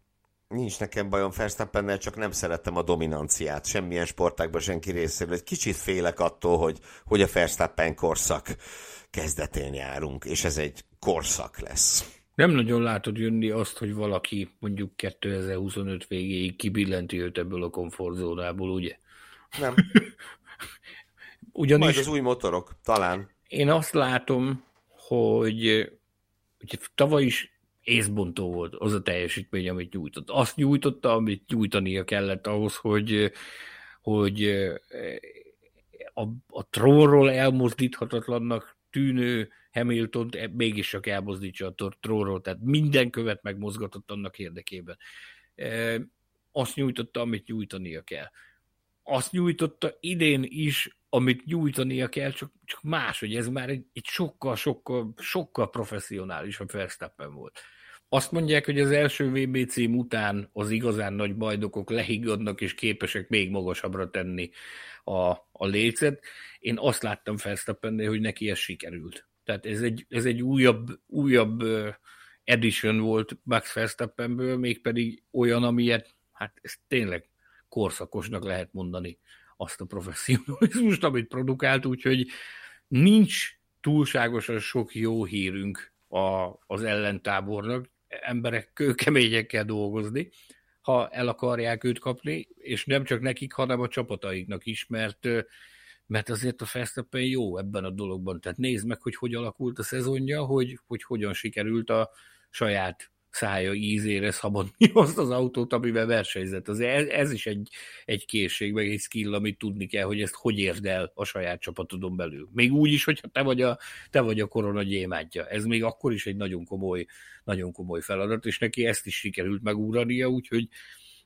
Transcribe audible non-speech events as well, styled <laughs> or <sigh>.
nincs nekem bajom Verstappennel, csak nem szeretem a dominanciát semmilyen sportákban senki részéről. Egy kicsit félek attól, hogy, hogy a Verstappen korszak kezdetén járunk, és ez egy korszak lesz. Nem nagyon látod jönni azt, hogy valaki mondjuk 2025 végéig kibillenti őt ebből a komfortzónából, ugye? Nem. <laughs> Ugyanis... Majd az új motorok, talán. Én azt látom, hogy, hogy tavaly is észbontó volt az a teljesítmény, amit nyújtott. Azt nyújtotta, amit nyújtania kellett ahhoz, hogy, hogy a, a trónról elmozdíthatatlannak tűnő hamilton mégis csak elmozdítsa a trónról, tehát minden követ megmozgatott annak érdekében. Azt nyújtotta, amit nyújtania kell. Azt nyújtotta idén is, amit nyújtania kell, csak, csak más, hogy ez már egy, egy sokkal, sokkal, sokkal professzionálisabb Verstappen volt. Azt mondják, hogy az első VB cím után az igazán nagy bajdokok lehiggadnak és képesek még magasabbra tenni a, a lécet. Én azt láttam Verstappennél, hogy neki ez sikerült. Tehát ez egy, ez egy újabb, újabb edition volt Max Verstappenből, mégpedig olyan, amilyet, hát ez tényleg korszakosnak lehet mondani azt a professzionalizmust, amit produkált, úgyhogy nincs túlságosan sok jó hírünk a, az ellentábornak. Emberek kőkeményen kell dolgozni, ha el akarják őt kapni, és nem csak nekik, hanem a csapataiknak is, mert mert azért a Verstappen jó ebben a dologban. Tehát nézd meg, hogy hogy alakult a szezonja, hogy, hogy hogyan sikerült a saját szája ízére szabadni <laughs> azt az autót, amivel versenyzett. Az ez, ez is egy, egy készség, meg egy skill, amit tudni kell, hogy ezt hogy érd el a saját csapatodon belül. Még úgy is, hogyha te vagy a, te vagy a korona gyémántja. Ez még akkor is egy nagyon komoly, nagyon komoly feladat, és neki ezt is sikerült megúrania, úgyhogy